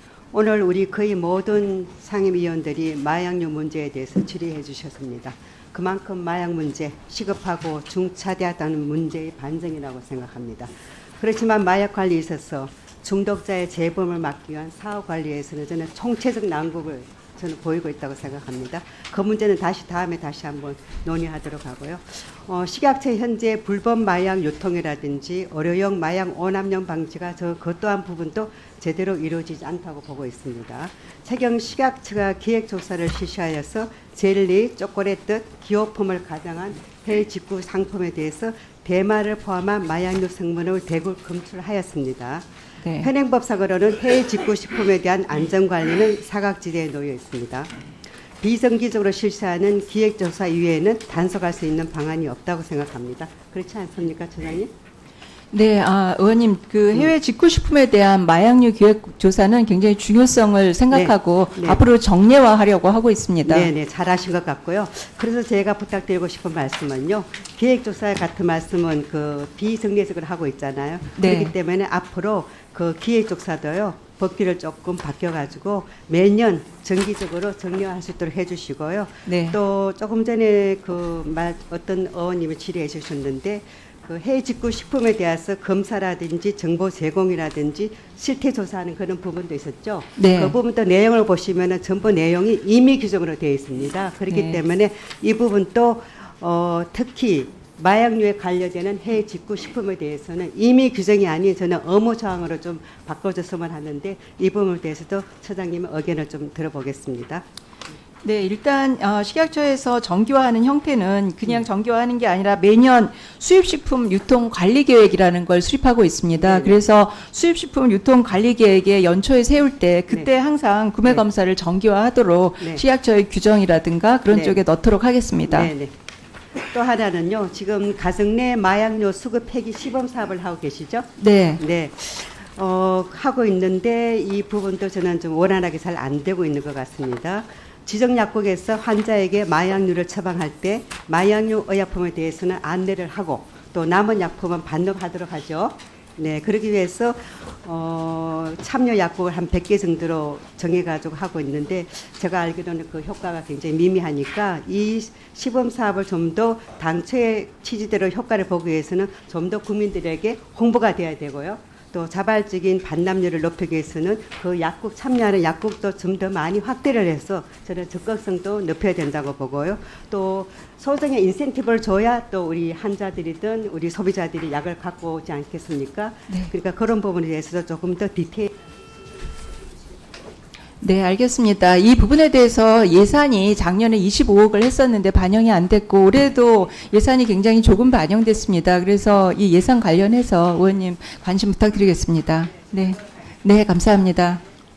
오늘 우리 거의 모든 상임위원들이 마약류 문제에 대해서 질의해 주셨습니다. 그만큼 마약 문제, 시급하고 중차대하다는 문제의 반증이라고 생각합니다. 그렇지만 마약 관리에 있어서 중독자의 재범을 막기 위한 사후 관리에서는 저는 총체적 난국을 저는 보이고 있다고 생각합니다. 그 문제는 다시 다음에 다시 한번 논의하도록 하고요. 어, 식약처 현재 불법 마약 유통이라든지 의료용 마약 오남용 방지가 저 그 또한 부분도 제대로 이루어지지 않다고 보고 있습니다. 최경 식약처가 기획 조사를 실시하여서 젤리, 초콜릿 등 기호품을 가장한 해외 직구 상품에 대해서 대마를 포함한 마약류 성분을 대굴 검출하였습니다. 네. 현행법상으로는 해외 직구 식품에 대한 안전 관리는 사각지대에 놓여 있습니다. 비정기적으로 실시하는 기획조사 이외에는 단속할 수 있는 방안이 없다고 생각합니다. 그렇지 않습니까, 처장님? 네, 아, 의원님, 그 해외 직구식품에 대한 마약류 기획 조사는 굉장히 중요성을 생각하고 네. 앞으로 정례화하려고 하고 있습니다. 네, 네, 잘하신 것 같고요. 그래서 제가 부탁드리고 싶은 말씀은요. 기획조사 같은 말씀은 그 비정례적으로 하고 있잖아요. 네. 그렇기 때문에 앞으로 그 기획조사도요. 법규를 조금 바뀌어가지고 매년 정기적으로 정리할 수 있도록 해주시고요. 네. 또 조금 전에 그 말 어떤 의원님이 질의해 주셨는데 그 해외 직구 식품에 대해서 검사라든지 정보 제공이라든지 실태 조사하는 그런 부분도 있었죠. 네. 그 부분도 내용을 보시면은 전부 내용이 임의 규정으로 되어 있습니다. 그렇기 네. 때문에 이 부분도 어, 특히 마약류에 관련되는 해외 직구 식품에 대해서는 임의 규정이 아닌 저는 의무 조항으로 좀 바꿔줬으면 하는데 이 부분에 대해서도 처장님의 의견을 좀 들어보겠습니다. 네, 일단 어, 식약처에서 정기화하는 형태는 그냥 정기화하는 게 아니라 매년 수입식품 유통 관리 계획이라는 걸 수립하고 있습니다. 네네. 그래서 수입식품 유통 관리 계획에 연초에 세울 때 그때 항상 구매 네. 검사를 정기화하도록 네. 식약처의 규정이라든가 그런 네. 쪽에 넣도록 하겠습니다. 네네. 또 하나는요. 지금 가정 내 마약류 수급 폐기 시범 사업을 하고 계시죠? 네. 네. 어, 하고 있는데 이 부분도 저는 좀 원활하게 잘 안 되고 있는 것 같습니다. 지정약국에서 환자에게 마약류를 처방할 때 마약류 의약품에 대해서는 안내를 하고 또 남은 약품은 반납하도록 하죠. 네, 그러기 위해서 어, 참여 약국을 한 100개 정도로 정해가지고 하고 있는데 제가 알기로는 그 효과가 굉장히 미미하니까 이 시범 사업을 좀 더 당초의 취지대로 효과를 보기 위해서는 좀 더 국민들에게 홍보가 돼야 되고요. 또 자발적인 반납률을 높이기 위해서는 그 약국 참여하는 약국도 좀 더 많이 확대를 해서 저는 적극성도 높여야 된다고 보고요. 또 소정의 인센티브를 줘야 또 우리 환자들이든 우리 소비자들이 약을 갖고 오지 않겠습니까? 네. 그러니까 그런 부분에 대해서도 조금 더 디테일 네, 알겠습니다. 이 부분에 대해서 예산이 작년에 25억을 했었는데 반영이 안 됐고 올해도 예산이 굉장히 조금 반영됐습니다. 그래서 이 예산 관련해서 의원님 관심 부탁드리겠습니다. 네. 네, 감사합니다.